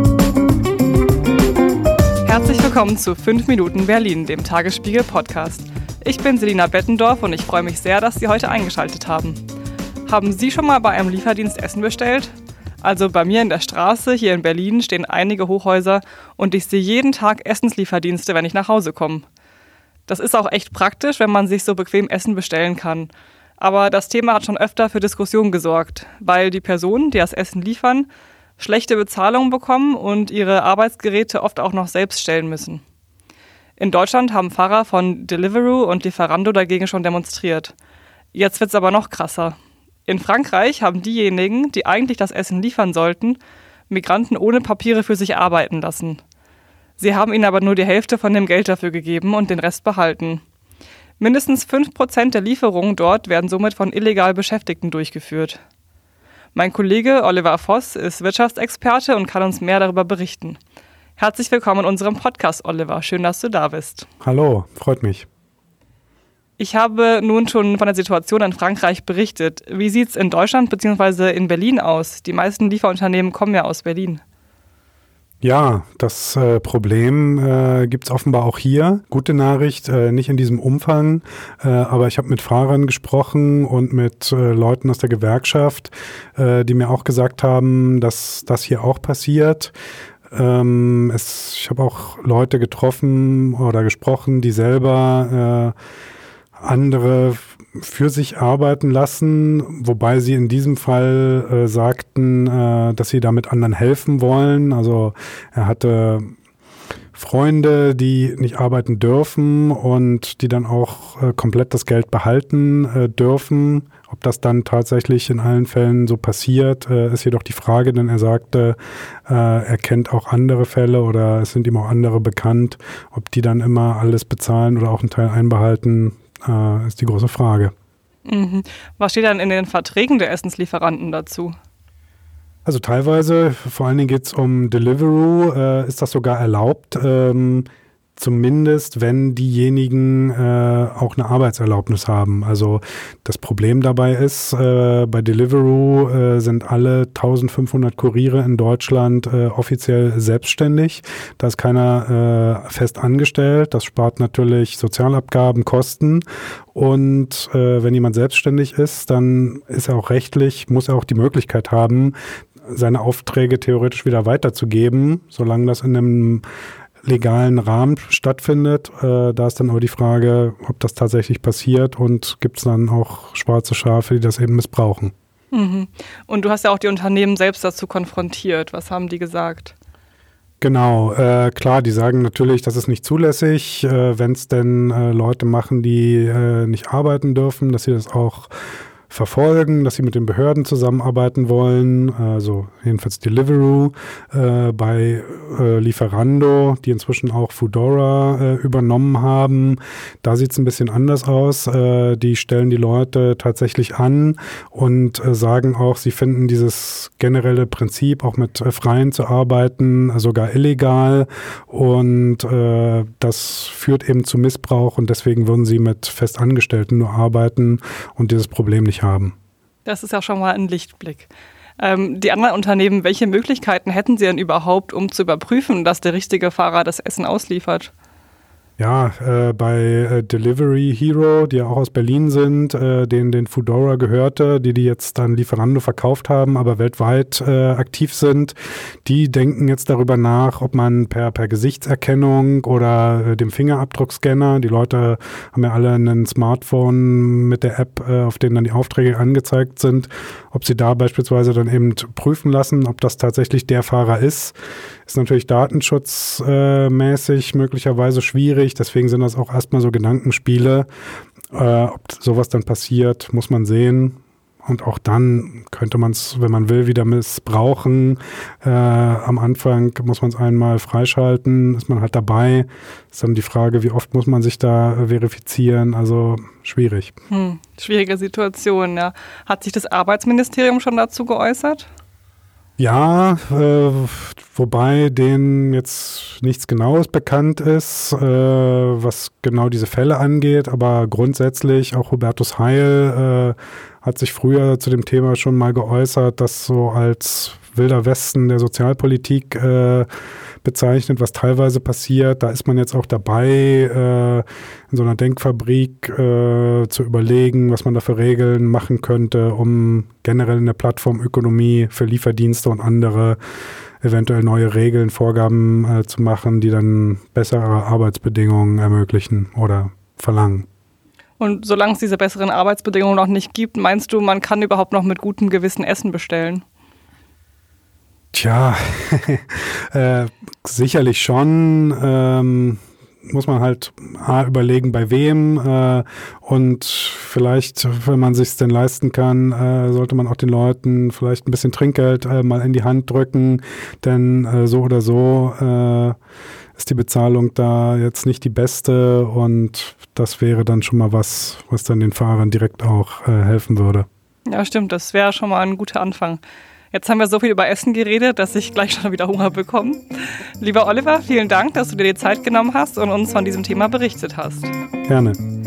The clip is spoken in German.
Herzlich willkommen zu 5 Minuten Berlin, dem Tagesspiegel Podcast. Ich bin Selina Bettendorf und ich freue mich sehr, dass Sie heute eingeschaltet haben. Haben Sie schon mal bei einem Lieferdienst Essen bestellt? Also bei mir in der Straße hier in Berlin stehen einige Hochhäuser und ich sehe jeden Tag Essenslieferdienste, wenn ich nach Hause komme. Das ist auch echt praktisch, wenn man sich so bequem Essen bestellen kann. Aber das Thema hat schon öfter für Diskussionen gesorgt, weil die Personen, die das Essen liefern, schlechte Bezahlung bekommen und ihre Arbeitsgeräte oft auch noch selbst stellen müssen. In Deutschland haben Fahrer von Deliveroo und Lieferando dagegen schon demonstriert. Jetzt wird es aber noch krasser. In Frankreich haben diejenigen, die eigentlich das Essen liefern sollten, Migranten ohne Papiere für sich arbeiten lassen. Sie haben ihnen aber nur die Hälfte von dem Geld dafür gegeben und den Rest behalten. Mindestens 5% der Lieferungen dort werden somit von illegal Beschäftigten durchgeführt. Mein Kollege Oliver Voss ist Wirtschaftsexperte und kann uns mehr darüber berichten. Herzlich willkommen in unserem Podcast, Oliver. Schön, dass du da bist. Hallo, freut mich. Ich habe nun schon von der Situation in Frankreich berichtet. Wie sieht es in Deutschland bzw. in Berlin aus? Die meisten Lieferunternehmen kommen ja aus Berlin. Ja, das äh, Problem äh, gibt es offenbar auch hier. Gute Nachricht, äh, nicht in diesem Umfang, äh, aber ich habe mit Fahrern gesprochen und mit äh, Leuten aus der Gewerkschaft, äh, die mir auch gesagt haben, dass das hier auch passiert. Ähm, es, ich habe auch Leute getroffen oder gesprochen, die selber andere für sich arbeiten lassen, wobei sie in diesem Fall äh, sagten, äh, dass sie damit anderen helfen wollen. Also er hatte Freunde, die nicht arbeiten dürfen und die dann auch äh, komplett das Geld behalten äh, dürfen. Ob das dann tatsächlich in allen Fällen so passiert, äh, ist jedoch die Frage, denn er sagte, äh, er kennt auch andere Fälle oder es sind ihm auch andere bekannt. Ob die dann immer alles bezahlen oder auch einen Teil einbehalten, äh, ist die große Frage. Mhm. Was steht dann in den Verträgen der Essenslieferanten dazu? Also teilweise, vor allen Dingen geht es um Deliveroo, äh, ist das sogar erlaubt. Ähm, Zumindest, wenn diejenigen äh, auch eine Arbeitserlaubnis haben. Also das Problem dabei ist, äh, bei Deliveroo äh, sind alle 1500 Kuriere in Deutschland äh, offiziell selbstständig. Da ist keiner äh, fest angestellt. Das spart natürlich Sozialabgaben, Kosten. Und äh, wenn jemand selbstständig ist, dann ist er auch rechtlich, muss er auch die Möglichkeit haben, seine Aufträge theoretisch wieder weiterzugeben, solange das in einem legalen Rahmen stattfindet. Äh, da ist dann aber die Frage, ob das tatsächlich passiert und gibt es dann auch schwarze Schafe, die das eben missbrauchen. Mhm. Und du hast ja auch die Unternehmen selbst dazu konfrontiert. Was haben die gesagt? Genau, äh, klar, die sagen natürlich, das ist nicht zulässig, äh, wenn es denn äh, Leute machen, die äh, nicht arbeiten dürfen, dass sie das auch verfolgen, dass sie mit den Behörden zusammenarbeiten wollen, also jedenfalls Deliveroo, äh, bei äh, Lieferando, die inzwischen auch Foodora äh, übernommen haben. Da sieht es ein bisschen anders aus. Äh, die stellen die Leute tatsächlich an und äh, sagen auch, sie finden dieses generelle Prinzip, auch mit äh, Freien zu arbeiten, sogar illegal. Und das führt eben zu Missbrauch und deswegen würden sie mit Festangestellten nur arbeiten und dieses Problem nicht haben. Das ist ja schon mal ein Lichtblick. Ähm, die anderen Unternehmen, welche Möglichkeiten hätten sie denn überhaupt, um zu überprüfen, dass der richtige Fahrer das Essen ausliefert? Ja, äh, bei äh, Delivery Hero, die ja auch aus Berlin sind, äh, denen den Foodora gehörte, die die jetzt dann Lieferando verkauft haben, aber weltweit äh, aktiv sind, die denken jetzt darüber nach, ob man per, per Gesichtserkennung oder äh, dem Fingerabdruckscanner, die Leute haben ja alle ein Smartphone mit der App, auf denen dann die Aufträge angezeigt sind, ob sie da beispielsweise dann eben prüfen lassen, ob das tatsächlich der Fahrer ist. Ist natürlich datenschutzmäßig möglicherweise schwierig. Deswegen sind das auch erstmal so Gedankenspiele. Äh, ob sowas dann passiert, muss man sehen. Und auch dann könnte man es, wenn man will, wieder missbrauchen. Äh, am Anfang muss man es einmal freischalten, ist man halt dabei. Ist dann die Frage, wie oft muss man sich da verifizieren? Also schwierig. Hm, schwierige Situation, ja. Hat sich das Arbeitsministerium schon dazu geäußert? Ja, äh, wobei denen jetzt nichts Genaues bekannt ist, äh, was genau diese Fälle angeht, aber grundsätzlich auch Hubertus Heil äh, hat sich früher zu dem Thema schon mal geäußert, dass so als wilder Westen der Sozialpolitik äh, bezeichnet, was teilweise passiert. Da ist man jetzt auch dabei, äh, in so einer Denkfabrik äh, zu überlegen, was man da für Regeln machen könnte, um generell in der Plattformökonomie für Lieferdienste und andere eventuell neue Regeln, Vorgaben äh, zu machen, die dann bessere Arbeitsbedingungen ermöglichen oder verlangen. Und solange es diese besseren Arbeitsbedingungen noch nicht gibt, meinst du, man kann überhaupt noch mit gutem Gewissen Essen bestellen? Tja, äh, sicherlich schon. Ähm, muss man halt A, überlegen, bei wem äh, und vielleicht, wenn man sich denn leisten kann, äh, sollte man auch den Leuten vielleicht ein bisschen Trinkgeld äh, mal in die Hand drücken, denn äh, so oder so äh, ist die Bezahlung da jetzt nicht die beste und das wäre dann schon mal was, was dann den Fahrern direkt auch äh, helfen würde. Ja, stimmt, das wäre schon mal ein guter Anfang. Jetzt haben wir so viel über Essen geredet, dass ich gleich schon wieder Hunger bekomme. Lieber Oliver, vielen Dank, dass du dir die Zeit genommen hast und uns von diesem Thema berichtet hast. Gerne.